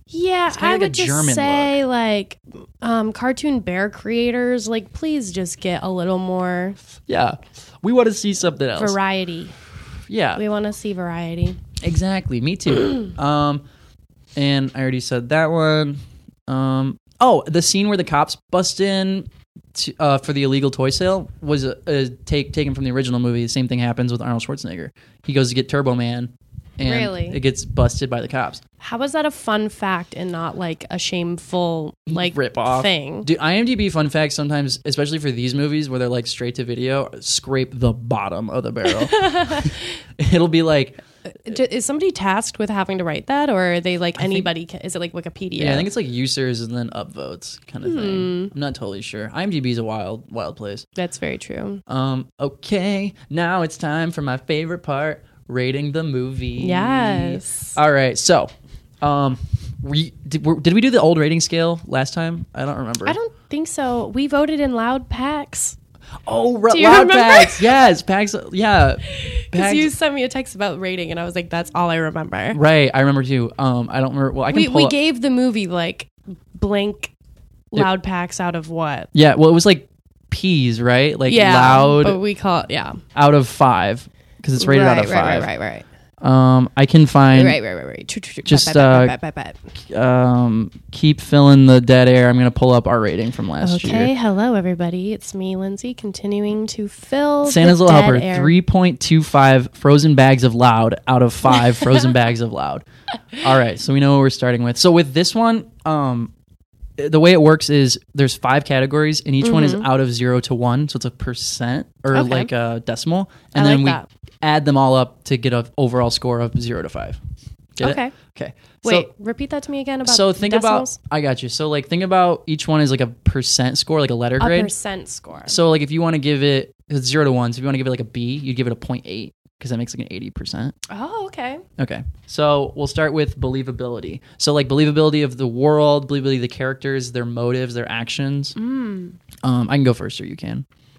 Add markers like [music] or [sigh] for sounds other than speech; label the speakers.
Speaker 1: Yeah,
Speaker 2: kinda
Speaker 1: I
Speaker 2: like a
Speaker 1: would just
Speaker 2: German
Speaker 1: say like um, cartoon bear creators, like please just get a little more
Speaker 2: Yeah. We want to see something else.
Speaker 1: variety.
Speaker 2: Yeah.
Speaker 1: We want to see variety.
Speaker 2: Exactly. Me
Speaker 1: [clears throat]
Speaker 2: too. um, and I already said that one. Um, oh, the scene where the cops bust in to, uh, for the illegal toy sale was a, a take taken from the original movie. The same thing happens with Arnold Schwarzenegger. He goes to get Turbo Man, and
Speaker 1: Really?
Speaker 2: it gets busted by the cops.
Speaker 1: How is that a fun fact and not like a shameful like
Speaker 2: Rip off
Speaker 1: thing?
Speaker 2: Dude, IMDb fun facts sometimes, especially for these movies where they're like straight to video, scrape the bottom of the
Speaker 1: [laughs]
Speaker 2: barrel. [laughs] It'll be like
Speaker 1: D- is somebody tasked with having to write that, or are they like anybody? ca is it like Wikipedia?
Speaker 2: Yeah, I think it's like users and then upvotes kind of
Speaker 1: Hmm.
Speaker 2: thing. I'm not totally sure. IMDb is a wild, wild place.
Speaker 1: that's very true.
Speaker 2: Um, okay, now it's time for my favorite part: rating the movie.
Speaker 1: Yes.
Speaker 2: All right, so, um, we did, we did we do the old rating scale last time? I don't remember.
Speaker 1: I don't think so. We voted in loud packs.
Speaker 2: Oh, r-
Speaker 1: you
Speaker 2: loud
Speaker 1: remember?
Speaker 2: packs. Yes, packs.
Speaker 1: [laughs]
Speaker 2: Yeah,
Speaker 1: Because
Speaker 2: packs.
Speaker 1: you sent me a text about rating, and I was like, that's all I remember.
Speaker 2: right, I remember too. Um, I don't remember. Well, I can
Speaker 1: we,
Speaker 2: pull
Speaker 1: we
Speaker 2: up-
Speaker 1: gave the movie like blank loud packs out of what?
Speaker 2: Yeah, well, it was like peas, right? Like
Speaker 1: Yeah,
Speaker 2: loud
Speaker 1: But we call it yeah.
Speaker 2: out of five because it's rated
Speaker 1: right,
Speaker 2: out of
Speaker 1: right,
Speaker 2: five.
Speaker 1: Right, right, right,
Speaker 2: Um, I can find.
Speaker 1: right, right, right, right. Choo, choo, choo.
Speaker 2: Just,
Speaker 1: Bat, bat,
Speaker 2: uh,
Speaker 1: bat, bat, bat, bat.
Speaker 2: um, keep filling the dead air. I'm gonna pull up our rating from last
Speaker 1: Okay,
Speaker 2: year.
Speaker 1: hello everybody. It's me, Lindsay, continuing to fill
Speaker 2: Santa's
Speaker 1: the
Speaker 2: Little
Speaker 1: dead
Speaker 2: Helper,
Speaker 1: air.
Speaker 2: 3.25 frozen bags of loud out of five
Speaker 1: [laughs]
Speaker 2: frozen bags of loud. All right, so we know what we're starting with. So with this one, um, the way it works is there's five categories, and each one is out of zero to one, so it's a percent or
Speaker 1: Mm-hmm. Okay.
Speaker 2: like a decimal, and
Speaker 1: I
Speaker 2: then
Speaker 1: like
Speaker 2: we
Speaker 1: that.
Speaker 2: add them all up to get an overall score of zero to five. Get it?
Speaker 1: Okay.
Speaker 2: Okay. So-
Speaker 1: Wait, repeat that to me again about
Speaker 2: so think
Speaker 1: decimals?
Speaker 2: about I got you. So like think about each one is like a percent score, like a letter
Speaker 1: a
Speaker 2: grade.
Speaker 1: percent score.
Speaker 2: So like if you want to give it it's zero to one, so if you want to give it like a B, you'd give it a 0.8 because that makes like an eighty percent.
Speaker 1: oh, okay.
Speaker 2: Okay. So we'll start with believability. So like believability of the world, believability of the characters, their motives, their actions.
Speaker 1: Mm.
Speaker 2: Um, I can go first, or you can.